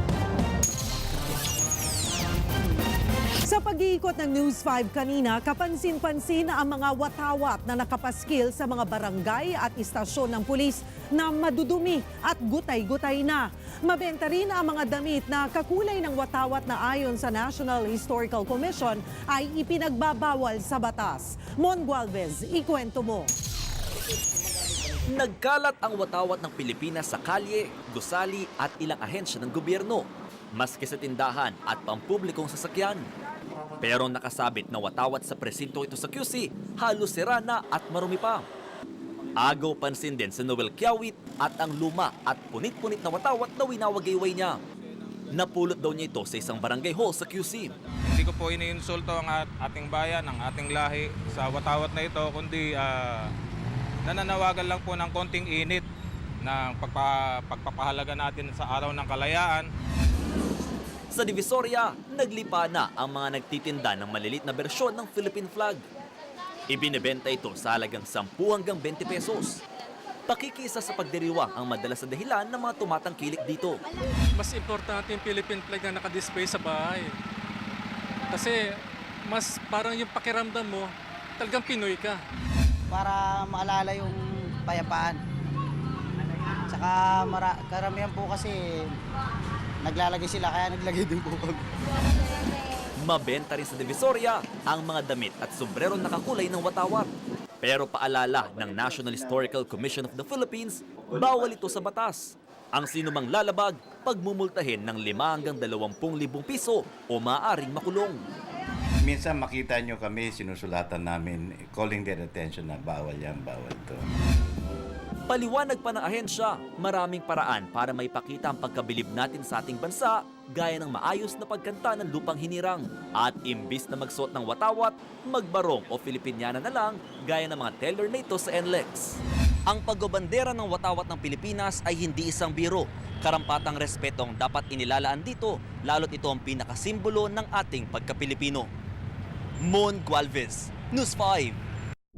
Sa pag-iikot ng News 5 kanina, kapansin-pansin ang mga watawat na nakapaskil sa mga barangay at istasyon ng pulis na madudumi at gutay-gutay na. Mabenta rin ang mga damit na kakulay ng watawat na ayon sa National Historical Commission ay ipinagbabawal sa batas. Mon Gualvez, ikwento mo. Nagkalat ang watawat ng Pilipinas sa kalye, gusali at ilang ahensya ng gobyerno, maski sa tindahan at pampublikong sasakyan. Pero nakasabit na watawat sa presinto ito sa QC, halos sira na at marumi pa. Agaw pansin din sa Noel Kiawit at ang luma at punit-punit na watawat na winawagayway niya. Napulot daw niya ito sa isang barangay hall sa QC. Hindi ko po iniinsulto ang at- ating bayan, ang ating lahi sa watawat na ito, kundi ah, nananawagan lang po ng konting init ng pagpa, pagpapahalaga natin sa araw ng kalayaan. Sa Divisoria, naglipa na ang mga nagtitinda ng malilit na bersyon ng Philippine flag. Ibinebenta ito sa halagang 10 hanggang 20 pesos. Pakikisa sa pagdiriwang ang madalas na dahilan ng mga tumatangkilik dito. mas importante yung Philippine flag na nakadisplay sa bahay. Kasi mas parang yung pakiramdam mo, talagang Pinoy ka. Para maalala yung payapaan. Tsaka mara, karamihan po kasi naglalagay sila kaya naglagay din po kami. Mabenta rin sa Divisoria ang mga damit at sombrero nakakulay ng watawat. Pero paalala ng National Historical Commission of the Philippines, bawal ito sa batas. Ang sinumang lalabag, pagmumultahin ng 5 hanggang 20 libong piso o maaaring makulong. Minsan makita nyo kami, sinusulatan namin, calling their attention na bawal yan, bawal to. Paliwanag pa ng ahensya, maraming paraan para maipakita ang pagkabilib natin sa ating bansa gaya ng maayos na pagkanta ng lupang hinirang. At imbis na magsuot ng watawat, magbarong o Filipiniana na lang gaya ng mga teller na ito sa NLEX. Ang pagbabandera ng watawat ng Pilipinas ay hindi isang biro. Karampatang respetong dapat inilalaan dito, lalo't ito ang pinakasimbolo ng ating pagka-Pilipino. Mon Gualvez, News 5.